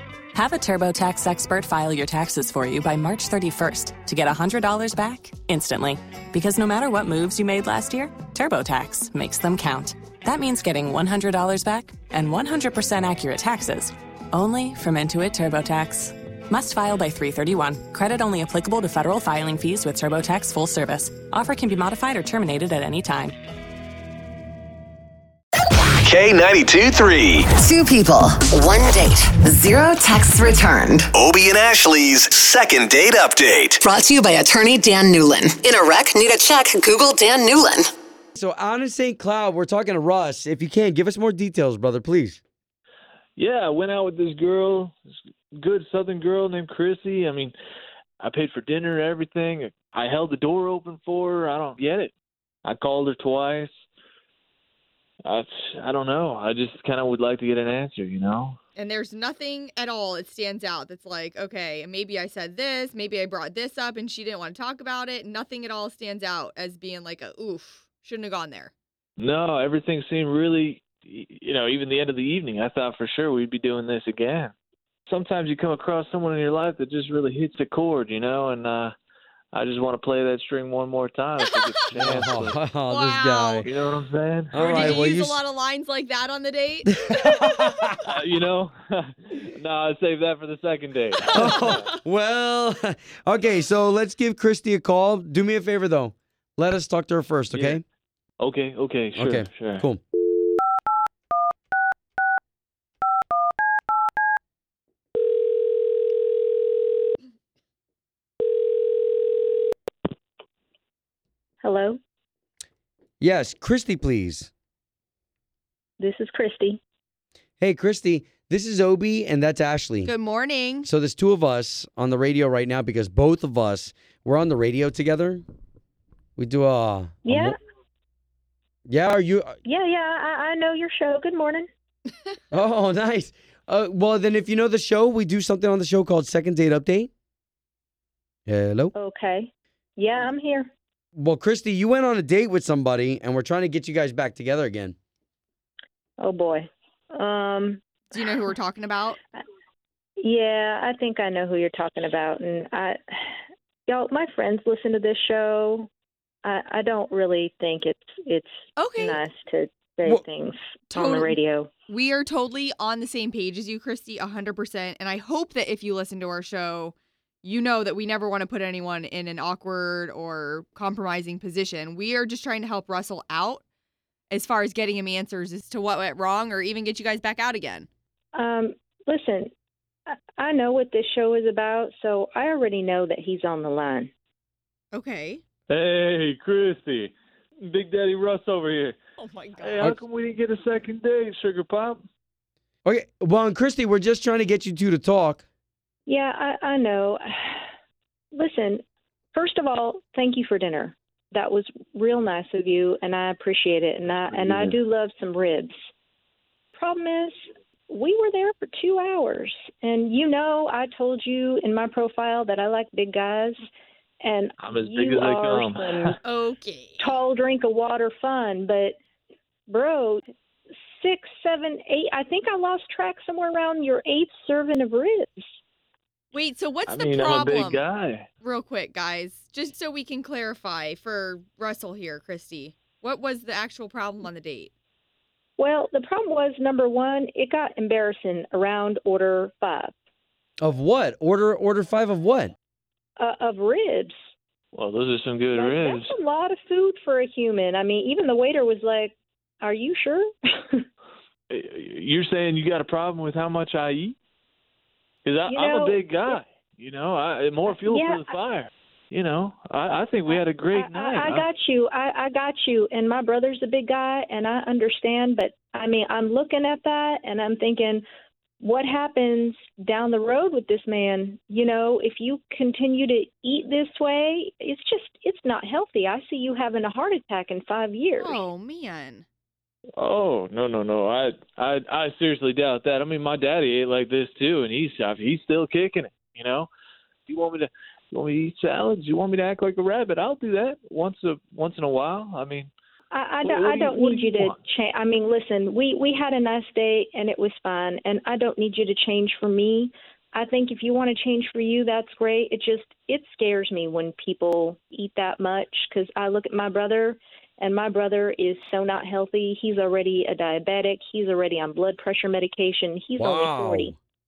Have a TurboTax expert file your taxes for you by March 31st to get $100 back instantly. Because no matter what moves you made last year, TurboTax makes them count. That means getting $100 back and 100% accurate taxes only from Intuit TurboTax. Must file by 331. Credit only applicable to federal filing fees with TurboTax full service. Offer can be modified or terminated at any time. K92 3. Two people, one date, zero texts returned. Obie and Ashley's second date update. Brought to you by attorney Dan Newlin. In a wreck, need a check, Google Dan Newlin. So out in St. Cloud, we're talking to Russ. If you can, give us more details, brother, please. Yeah, I went out with this girl, this good Southern girl named Chrissy. I mean, I paid for dinner and everything. I held the door open for her. I don't get it. I called her twice. I, I don't know. I just kind of would like to get an answer, you know? And there's nothing at all that stands out that's like, okay, maybe I said this, maybe I brought this up and she didn't want to talk about it. Nothing at all stands out as being like a oof, shouldn't have gone there. No, everything seemed really, you know, even the end of the evening, I thought for sure we'd be doing this again. Sometimes you come across someone in your life that just really hits a chord, you know, and uh I just want to play that string one more time. If I get the chance, Oh, but- this Wow. guy. you know what I'm saying? All or did right, you well, use you a lot of lines like that on the date? Uh, you know, no, I saved that for the second date. Oh, well, okay, so let's give Christy a call. Do me a favor, though. Let us talk to her first, okay? okay, okay, sure, okay, sure. cool. Hello, Yes, Christy, please. this is Christy. Hey, Christy, this is Obie, and that's Ashley. Good morning. So there's two of us on the radio right now because both of us we're on the radio together. We do a, a Yeah, mo- yeah. Are you? yeah, yeah. I, I know your show. Good morning. Oh, nice. Uh, well, then if you know the show, we do something on the show called Second Date Update. Hello. Okay. Yeah, I'm here. Well, Christy, you went on a date with somebody, and we're trying to get you guys back together again. Oh boy. Um. Do you know who we're talking about? Yeah, I think I know who you're talking about, and I, y'all, my friends listen to this show. I, I don't really think it's it's Okay. nice to say Well, things on the radio. We are totally on the same page as you, Christy, 100%. And I hope that if you listen to our show, you know that we never want to put anyone in an awkward or compromising position. We are just trying to help Russell out as far as getting him answers as to what went wrong or even get you guys back out again. Um, listen, I, I know what this show is about, so I already know that he's on the line. Okay. Hey, Christy, Big Daddy Russ over here. Oh my God. Hey, how come we didn't get a second date, Sugar Pop? Okay. Well, and Christy, we're just trying to get you two to talk. Yeah, I, I know. Listen, first of all, thank you for dinner. That was real nice of you, and I appreciate it. And I and I do love some ribs. Problem is, we were there for two hours, and you know, I told you in my profile that I like big guys, and I'm as big as I are come. Okay. tall drink of water fun, but bro, six, seven, eight. I think I lost track somewhere around your eighth serving of ribs. Wait, so what's I the mean, problem? I'm a big guy. Real quick, guys, just so we can clarify for Russell here, Christy. What was the actual problem on the date? Well, the problem was number one, it got embarrassing around order five Of what? Order order five of what? uh, of ribs. Well, those are some good Like, ribs. That's a lot of food for a human. I mean, even the waiter was like, "Are you sure?" You're saying you got a problem with how much I eat? Because I'm know, a big guy. You know, I more fuel Yeah, for the fire. You know, I, I think we had a great I, night. I, I got you. I, I got you. And my brother's a big guy, and I understand. But I mean, I'm looking at that, and I'm thinking, what happens down the road with this man? You know, if you continue to eat this way, it's just it's not healthy. I see you having a heart attack in five years. Oh man. Oh no no no! I I I seriously doubt that. I mean, my daddy ate like this too, and he's he's still kicking it. You know, you want me to you want me to eat salads? You want me to act like a rabbit? I'll do that once a once in a while. I mean, I, I don't. I do you- don't need do you you to change. I mean, listen. We we had a nice day and it was fun, and I don't need you to change for me. I think if you want to change for you, that's great. It just it scares me when people eat that much because I look at my brother, and my brother is so not healthy. He's already a diabetic. He's already on blood pressure medication. He's only Wow. forty.